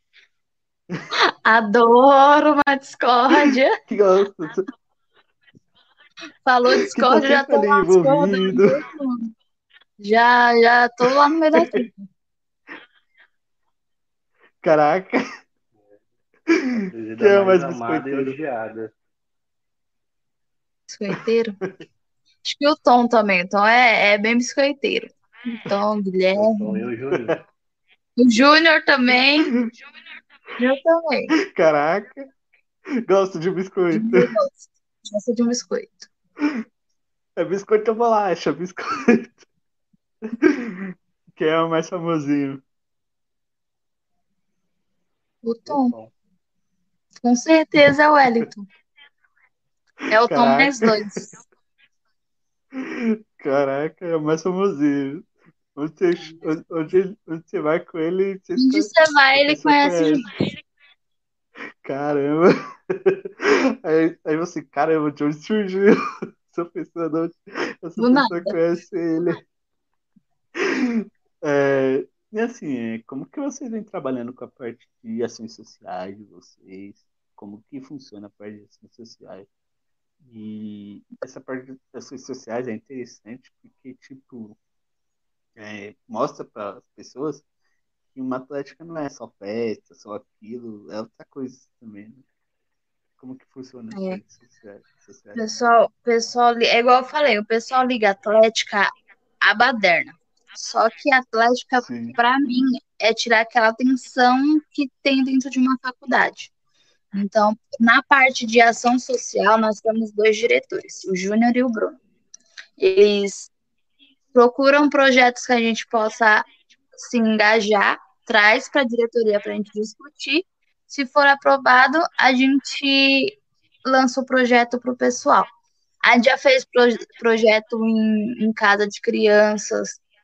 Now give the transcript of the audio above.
Adoro uma discórdia. Que gosta? Falou Que discórdia, já tô lá envolvido. Já, já tô lá no meio da. Caraca. Quem é mais e biscoiteiro? Biscoiteiro. Acho que o Tom também. O Tom é, é bem biscoiteiro. O Tom, Guilherme. eu e o Juninho. O Júnior também. Eu também. Caraca. Gosto de biscoito. Gosto. Gosto de um biscoito. É biscoito ou bolacha? Biscoito. Quem é o mais famosinho? O Tom. Bom, Com certeza é o Wellington. É o Tom Caraca. mais dois. Caraca, é o mais famosinho. Onde você, onde, onde você vai com ele, você Onde você vai, ele conhece. demais. Caramba. Aí, aí você, caramba, de onde surgiu essa pessoa? Onde essa Do pessoa nada. conhece ele? É, e assim, é, como que vocês vêm trabalhando com a parte de ações sociais de vocês? Como que funciona a parte de ações sociais? E essa parte de ações sociais é interessante porque, tipo, é, mostra para as pessoas que uma atlética não é só festa, só aquilo, é outra coisa também, né? Como que funciona as É. redes sociais? sociais? Pessoal, pessoal, é igual eu falei, o pessoal liga Atlética à baderna. Só que a Atlética, para mim, é tirar aquela tensão que tem dentro de uma faculdade. Então, na parte de ação social, nós temos dois diretores, o Júnior e o Bruno. Eles procuram projetos que a gente possa se engajar, traz para a diretoria para a gente discutir. Se for aprovado, a gente lança o projeto para o pessoal. A gente já fez pro- projeto em, em casa de crianças.